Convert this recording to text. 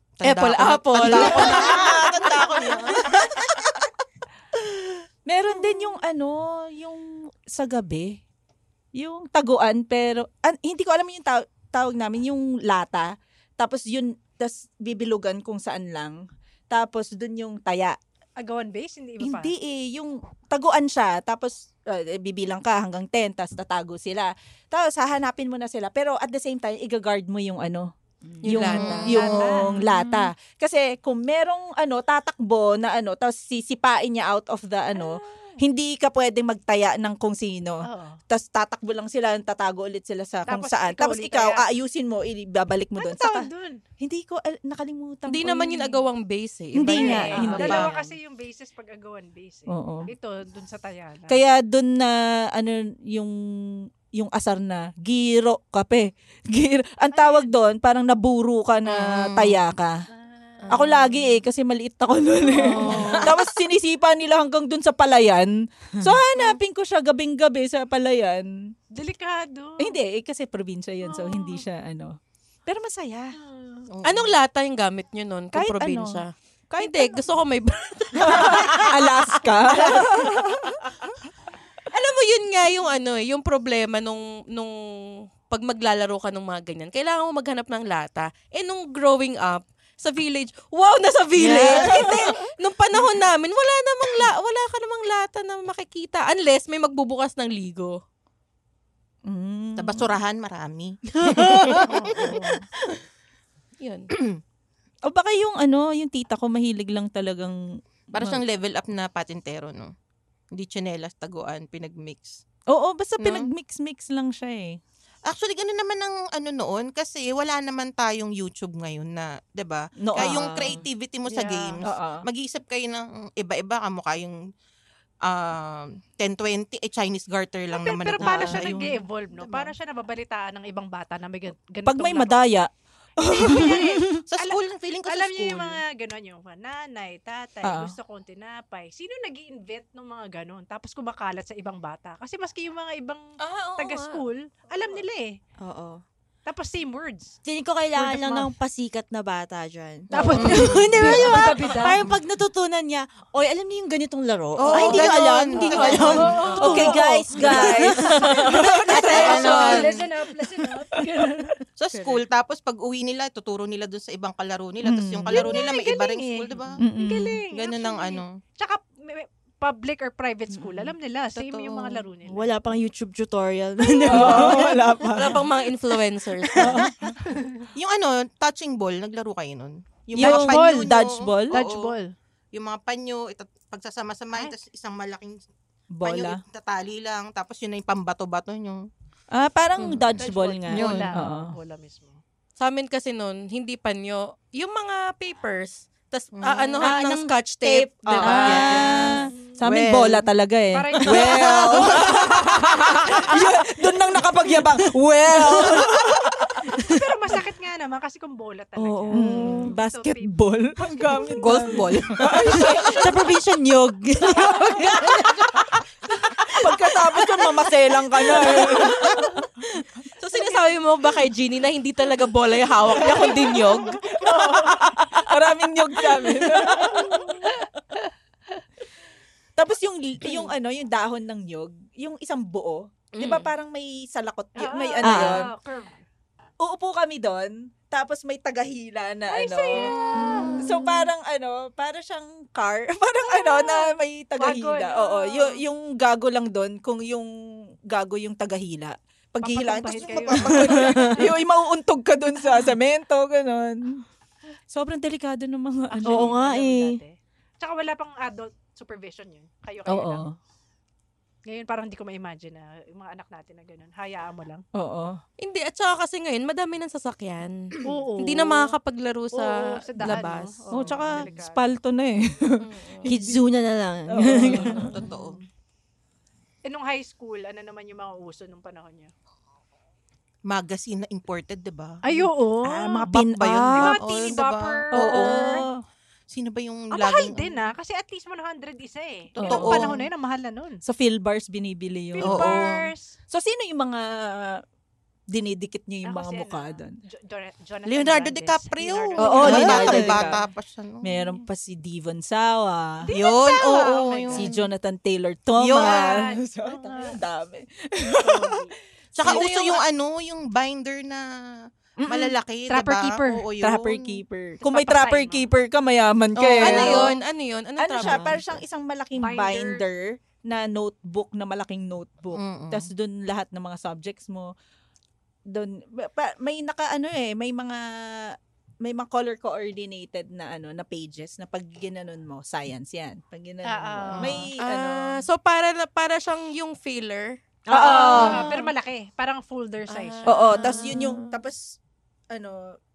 Apple, ko na- apple. Tanda ko na. tanda ko na. Meron din yung ano, yung sa gabi. Yung taguan, pero an, hindi ko alam yung taw- tawag namin, yung lata. Tapos yun, tas bibilugan kung saan lang. Tapos dun yung taya. Agawan base? Hindi iba pa? Hindi eh, yung taguan siya, tapos uh, bibilang ka hanggang 10, tapos tatago sila. Tapos hahanapin mo na sila, pero at the same time, i-guard mo yung ano, Mm. Yung lata. Yung lata. Mm-hmm. Kasi kung merong ano, tatakbo na ano, tapos sisipain niya out of the Ah. ano, hindi ka pwedeng magtaya ng kung sino. Oo. Tapos tatakbo lang sila, tatago ulit sila sa kung Tapos saan. ikaw tapos ulit ikaw, taya. aayusin mo, ibabalik mo Ano doon. Saka, tawag dun? hindi ko, al- nakalimutan Hindi ko naman yun yun eh. agawang base eh. Iba Hindi yun nga, eh. hindi. Dalawa Iba. kasi yung bases pag agawan base. Eh. Oo. Ito, dun sa taya lang. Kaya doon na ano yung yung asar na giro kape. Giro. Ang tawag doon parang naburo ka na taya ka. Ako lagi eh kasi maliit ako noon eh. Tapos sinisipa nila hanggang doon sa palayan. So hanapin ko siya gabing-gabi sa palayan. Delikado. Eh, hindi eh kasi probinsya 'yun so hindi siya ano. Pero masaya. Anong lata yung gamit nyo nun? Kung Kahit ano. probinsya? Kahit ano. hindi, gusto ko may... Alaska. Alam mo, yun nga yung ano eh, yung problema nung, nung pag maglalaro ka ng mga ganyan. Kailangan mo maghanap ng lata. Eh, nung growing up, sa village, wow, nasa village! Hindi, nung panahon namin, wala namang la, wala ka namang lata na makikita unless may magbubukas ng ligo. Mm. Sa basurahan, marami. Yun. O baka yung ano, yung tita ko mahilig lang talagang Para mag- siyang level up na patintero, no? Hindi tsinelas, taguan, pinagmix. Oo, basta No? pinag-mix-mix lang siya eh. Actually, ganun naman ang ano noon kasi wala naman tayong YouTube ngayon na, 'di ba? No, Kaya ah. yung creativity mo sa Yeah. games, Oo. mag-iisip kayo ng iba-iba kamukha yung ah, 10-20, eh, Chinese garter lang Pero, naman. pero ang paano nasa siya yung- nag-evolve, no? Paano siya nababalitaan ng ibang bata na may gan- ganitong Pag may laro? madaya, Sa school, feeling ko sa Alam school. niyo yung mga ganon yung nanay, tatay, Oo. gusto kong tinapay. Sino nag invent ng mga ganon? Tapos kumakalat sa ibang bata. Kasi maski yung mga ibang Ah, oo taga-school, alam nila eh. Oo. Tapos same words. Feeling ko kailangan Word of lang ng mouth. pasikat na bata dyan. Tapos, Hindi ba diba? Bida-bida. Parang pag natutunan niya, oy, alam niyo yung ganitong laro? Oo, Ah, Ay, hindi ko ganon. alam, hindi ko Ganon. alam. Okay, guys, guys. ano, Listen up, listen up. Sa school, tapos pag uwi nila, tuturo nila dun sa ibang kalaro nila. Tapos Mm. yung kalaro Yun nila, nga, may iba galing ring eh. school, di ba? Mm-mm. Galing. Ganun ang actually. ano. Tsaka may- may public or private school, alam nila. Same yung mga laro nila. Wala pang YouTube tutorial. Oo, wala pa. Wala pang mga influencers. Yung ano, touching ball, naglaro kayo nun. mga Yung panyo ball, nyo. dodgeball? Oo. Dodgeball. Yung mga panyo, ito, pagsasama-sama, tapos isang malaking panyo, Bola. tatali lang. Tapos yun na yung pambato-bato nyo. Ah, Hmm. parang dodgeball nga. Bola. Oo. Bola mismo. Sa amin kasi noon, hindi panyo. Yung mga papers, tas Mm. ah, ano Ah, ng ng scotch tape. tape. diba? Ah. Ah, sa amin Well. bola talaga eh. Parang- well. yeah, doon nang nakapagyabang. Well. Pero masakit nga nga naman, kasi kung bola talaga. Oo. Mm. Basketball. Ang gamit. Golf ball. Sa probinsya niyog. Pagkatapos yun, mamaselang ka na. eh. So sinasabi mo ba kay Ginny na hindi talaga bola yung hawak niya, kundi niyog? Maraming niyog sa amin. Tapos yung yung ano, yung dahon ng niyog, yung isang buo, 'di ba parang may salakot, y- may ano Mm. Ah, yun. curve. Uupo kami doon, tapos may tagahila na Ay, ano. saya! So parang ano, para siyang car, parang ano na may tagahila. Wagon, Oo, oo. yu- yung gago lang doon kung yung gago yung tagahila. Paghihilaan, tapos Papatumbahin kayo. mapapagun- yung yung mauuntog ka doon sa semento, ganun. Sobrang delikado ng mga ano. Oo nga eh. Tsaka wala pang adult supervision yun. Kayo-kayo Oo. lang. Ngayon parang hindi ko ma-imagine na yung mga anak natin na ganun. Hayaan mo lang. Oo. Hindi, at saka kasi ngayon, madami ng sasakyan. Oo. Hindi na makakapaglaro sa, Oo, sa daan, labas. no? Oo, oh, tsaka delikado. spalto na eh. Kitsuna na lang. Totoo. Eh, nung high school, ano naman yung mga uso nung panahon niya? Magazine na imported, di ba? Ay, oo. Ah, mga Pin pin ba yun? up. Mga All, teeny diba? bopper. Oo. Oo. Sino ba yung Ang mahal laging... din ah. Kasi at least 100 isa eh. Totoo. Yung mga panahon na yun, ang mahal na nun. Sa Philbars binibili yun. Oo. Bill Bars. So, sino yung mga dinidikit niyo yung Ako mga si mukha ano, doon? Jo- Jor- Jonathan Leonardo Brandes. DiCaprio. Leonardo Oo, Ay, Leonardo bata- DiCaprio. Bata pa siya. No? Meron pa si Devon Sawa. Yun, oo. Sawa. oo, Okay. yun. Si Jonathan Taylor Yun. Thomas. Oo nga. Ang dami. Tsaka Sino uso yung- yung, ano, yung binder na malalaki, di ba? Trapper keeper. Oo, yun. Trapper keeper. Kung may papatay trapper mo. keeper ka, mayaman ka. eh. Ano yun? Ano yun? Ano, Ano siya? trabaho? Parang siyang isang malaking binder, Binder. na notebook, na malaking notebook. Mm-mm. Tapos doon lahat ng mga subjects mo. Doon, ba- pa- may naka ano eh, may mga may mga color coordinated na ano na pages na pag ginanon mo science yan pag ginanon Ah, mo ah. may Ah, ano so para na- para siyang yung filler. Ah, pero malaki. Parang folder size. siya. oo tapos yun yung tapos ano